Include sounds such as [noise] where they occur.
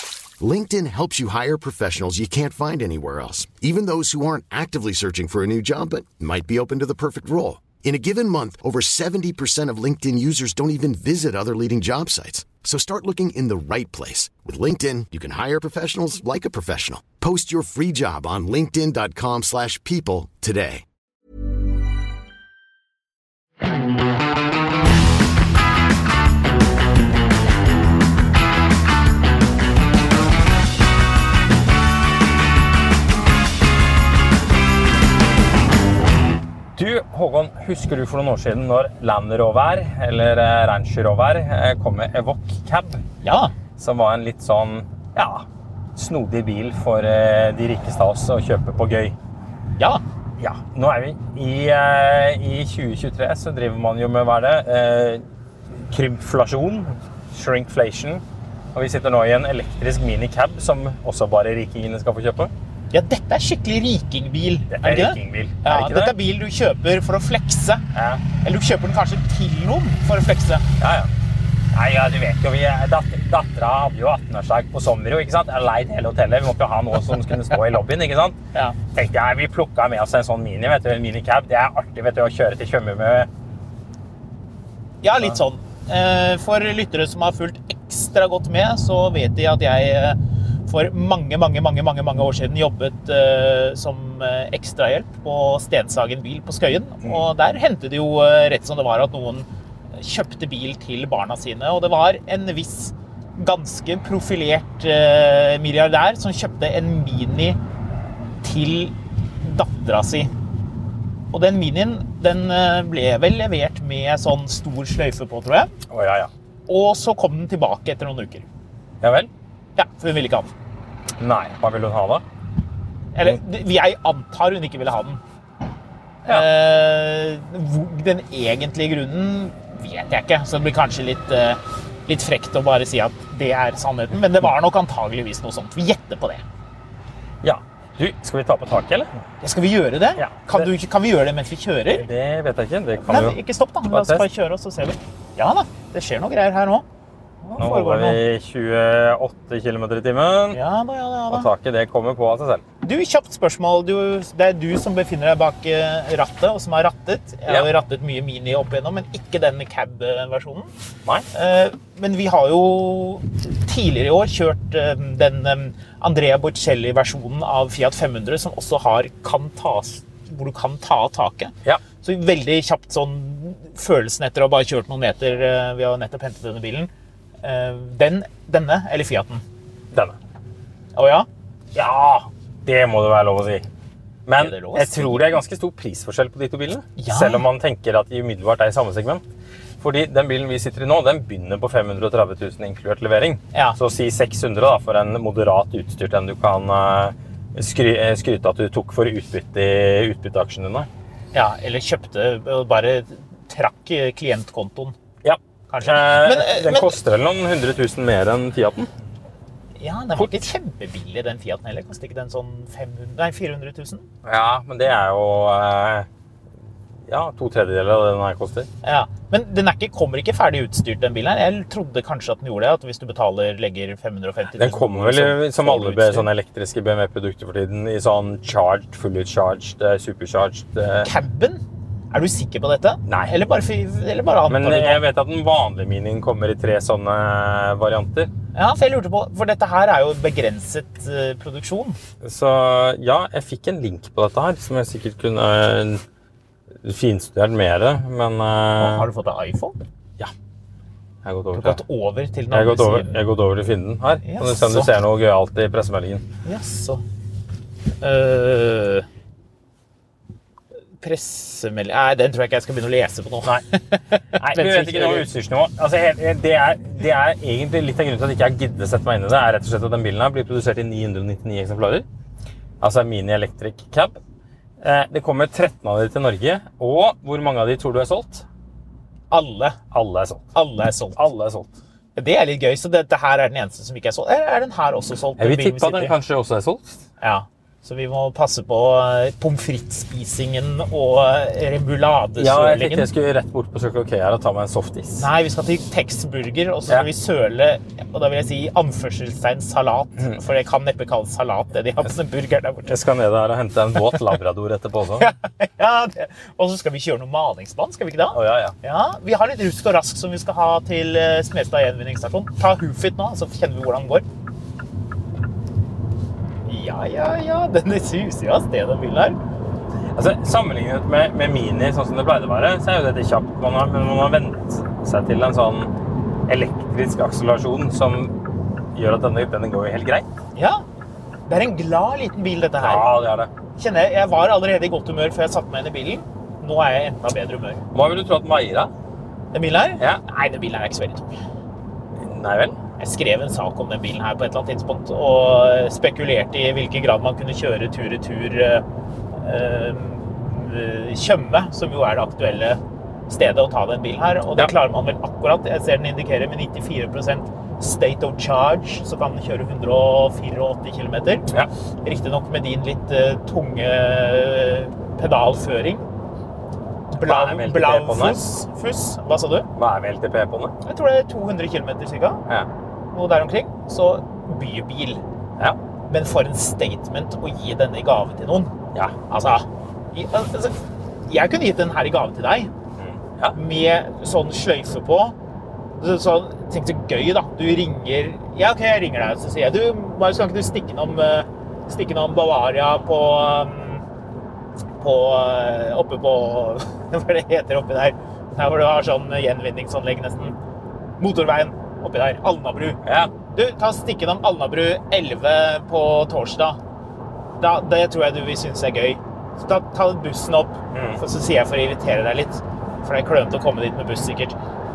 LinkedIn helps you hire professionals you can't find anywhere else, even those who aren't actively searching for a new job but might be open to the perfect role. In a given month, over 70% of LinkedIn users don't even visit other leading job sites. So start looking in the right place. With LinkedIn, you can hire professionals like a professional. Post your free job on linkedin.com/people slash people today. Du, Håkon, husker du for noen år siden når Land Rover, eller eh, Range Rover, eh, kom med Evoque Cab? Ja. Som var en litt sånn, ja, snodig bil for eh, de rikeste av oss å kjøpe på gøy. Ja. Ja, nå er vi i, eh, i 2023, så driver man jo med hva er det? Eh, krympflasjon, shrinkflation. Og vi sitter nå i en elektrisk minicab som også bare rikingene skal få kjøpe. Ja, dette er skikkelig rikingbil. Dette det er ikke det? rikingbil. Er Ja, det ikke dette det? er bil du kjøper for å flekse. Ja. Eller du kjøper den kanskje til noen for å flekse. Ja, ja. Nei, ja, du vet jo, vi er- datter, Dattera hadde jo 18-årsdag på Sommero. ikke sant? Jeg leid hele hotellet. Vi måtte jo ha noe som kunne stå i lobbyen. ikke sant? Ja. Tenkte jeg, Vi plukka med oss en sånn mini, vet du, en minicab. Det er artig vet du, å kjøre til Tjøme med Ja, litt sånn. Eh, For lyttere som har fulgt ekstra godt med, så vet de at jeg eh, for mange, mange, mange, mange, mange år siden jobbet eh, som eh, ekstrahjelp på Stenshagen bil på Skøyen. Og der hendte det jo eh, rett som det var at noen kjøpte bil til barna sine, og det var en viss ganske profilert eh, milliardær som kjøpte en Mini til dattera si. Og den minien den eh, ble vel levert med sånn stor sløyfe på, tror jeg. Å ja, ja. Og så kom den tilbake etter noen uker. Ja vel? Ja, For hun ville ikke ha den. Nei. Hva vil hun ha, da? Eller d- jeg antar hun ikke ville ha den. Ja. Eh, hvor- den egentlige grunnen vet jeg ikke, så det blir kanskje litt, eh, litt frekt å bare si at det er sannheten. Men det var nok antageligvis noe sånt. Vi gjetter på det. Ja. Du, Skal vi ta på taket, eller? Ja, skal vi gjøre det? Ja. Kan, du, kan vi gjøre det mens vi kjører? Det vet jeg ikke. Det kan Nei, jo. ikke stopp, da. La oss test. bare kjøre, og så ser vi. Ja da, det skjer noe greier her nå. Nå foregår holder det vi 28 km i timen. Ja da, ja da, ja Og da. taket det kommer på av seg selv. Du, kjapt spørsmål. Du, det er du som befinner deg bak eh, rattet, og som har rattet. Jeg har Ja. jo rattet mye Mini opp igjennom, men ikke den cab-versjonen. Nei? Eh, Men vi har jo tidligere i år kjørt eh, den eh, Andrea Bocelli-versjonen av Fiat 500, som også har kan tas, hvor du kan ta av taket. Ja. Så veldig kjapt sånn følelsen etter å ha bare kjørt noen meter eh, Vi har nettopp hentet denne bilen. Eh, Den, denne eller Fiaten? Denne. Å ja? Ja, det må det være lov å si. Men Er det lov å jeg si? tror det er ganske stor prisforskjell på de to bilene. Ja. Selv om man tenker at de umiddelbart er i samme segment. Fordi den bilen vi sitter i nå, den begynner på 530 000 inkludert levering. Ja. Så si 600 da, for en moderat utstyrt en du kan eh, skry eh, skryte at du tok for utbytte i utbytteaksjen din. da. Ja, eller kjøpte og bare trakk eh, klientkontoen, Ja. kanskje. Eh, Men, eh, den men- koster vel noen 100 000 mer enn Fiaten? Ja, den var ikke kjempebillig, den Fiaten heller. Kostet ikke den sånn 500, nei, 400 000? Ja, men det er jo eh, ja, to tredjedeler av det den her koster. Ja, Men den er ikke, kommer ikke ferdig utstyrt, den bilen her. Jeg trodde kanskje at den gjorde det. At hvis du betaler, legger 550 000 Den kommer vel i- kroner, så som får alle du be- utstyr. sånne elektriske BMW-produkter for tiden, i sånn charged, fully charged, eh, supercharged eh. Cabben? Er du sikker på dette? Nei. Eller bare, fi- eller bare antar Men eh, du det? jeg vet at den vanlige minien kommer i tre sånne eh, varianter. Ja, for jeg lurte på, for dette her er jo begrenset eh, produksjon. Så ja, jeg fikk en link på dette her, som jeg sikkert kunne eh, finstudert mer, men eh, Har du fått deg iPhone? jeg har gått Du over til har gått over til den jeg har gått andre over, siden. jeg har gått over til å finne den her. Kan du se om du Jaså. ser noe gøyalt i pressemeldingen? Jaså. Eh, pressemelding Nei, den tror jeg ikke jeg skal begynne å lese på nå. Nei. Nei, vi vet ikke noe utstyrsnivå. Altså, he- det, er, det er egentlig litt av grunnen til at jeg ikke har giddet sette meg inn i det. er rett og slett at den bilen her blir produsert i 999 eksemplarer. Altså en Mini Electric Cab. Eh, Det kommer 13 av de til Norge. Og hvor mange av de tror du er solgt? Alle, Alle er solgt. alle er solgt. Alle er solgt. Det er litt gøy. Så dette her er den eneste som ikke er solgt. Eller er den her også solgt? Jeg vil bilen vi tippe at sitter i? den kanskje også er solgt. Ja. Så vi må passe på eh, pommes frites-spisingen og eh, Ja, jeg tenkte remuladesølingen. jeg skulle rett bort på Circle K her og ta meg en softis. Nei, vi skal til Texburger, og så skal Ja. vi søle Og da vil jeg si anførselstegn salat, Mm. for det kan neppe kalles salat, det de har på den burgeren der borte. Jeg skal ned der og hente en våt labrador etterpå også. [laughs] Ja, det. Og så skal vi kjøre noe malingsbånd, skal vi ikke det? Å, ja, ja. Ja, Vi har litt rusk og rask som vi skal ha til eh, Smestad gjenvinningsstasjon. Ta Hoofit nå, så kjenner vi hvordan den går. Ja, ja, ja. [laughs] Den suser jo av sted, den bilen her. Altså, sammenlignet med, med Mini, sånn som det pleide å være, så er jo dette kjapt. Man har, men man har vent seg til en sånn elektrisk akselerasjon som gjør at denne, denne går jo helt greit. Ja. Det er en glad liten bil, dette Ja, her. det er det. Kjenner jeg, jeg var allerede i godt humør før jeg satte meg inn i bilen. Nå er jeg i enda bedre humør. Hva vil du tro at den veier, da? Den bilen her? Ja. Nei, den bilen her er ikke så veldig tung. Nei vel? Jeg skrev en sak om den bilen her på et eller annet tidspunkt, og spekulerte i hvilken grad man kunne kjøre tur-retur eh, Tjøme, som jo er det aktuelle stedet å ta den bilen her. Og det Ja. klarer man vel akkurat. Jeg ser den indikerer med 94 state of charge, så kan den kjøre 184 km. Ja. Riktignok med din litt eh, tunge eh, pedalføring. Hva er Blau- veldig det på den her? Blaufuss. Fuss. Hva sa du? Hva er VLTP på den? Jeg tror det er 200 km cirka Ja. noe der omkring, så bybil. Ja. Men for en statement å gi denne i gave til noen. Ja. Altså, i- altså jeg kunne gitt den her i gave til deg, Mm. ja. med sånn sløyfe på. Så, så tenk så gøy, da. Du ringer Ja, OK, jeg ringer deg, så sier jeg Du, Marius, kan ikke du stikke innom, eh, stikke innom Bavaria på eh, på eh, Oppe på [laughs] Hva det heter oppi der? Der hvor du har sånn gjenvinningsanlegg, nesten. Motorveien oppi der. Alnabru. ja. Du, ta stikken om Alnabru 11 på torsdag. Da, det tror jeg du vil synes er gøy. Så ta, ta bussen opp, Mm. og så sier jeg for å irritere deg litt. For det er klønete å komme dit med buss, sikkert.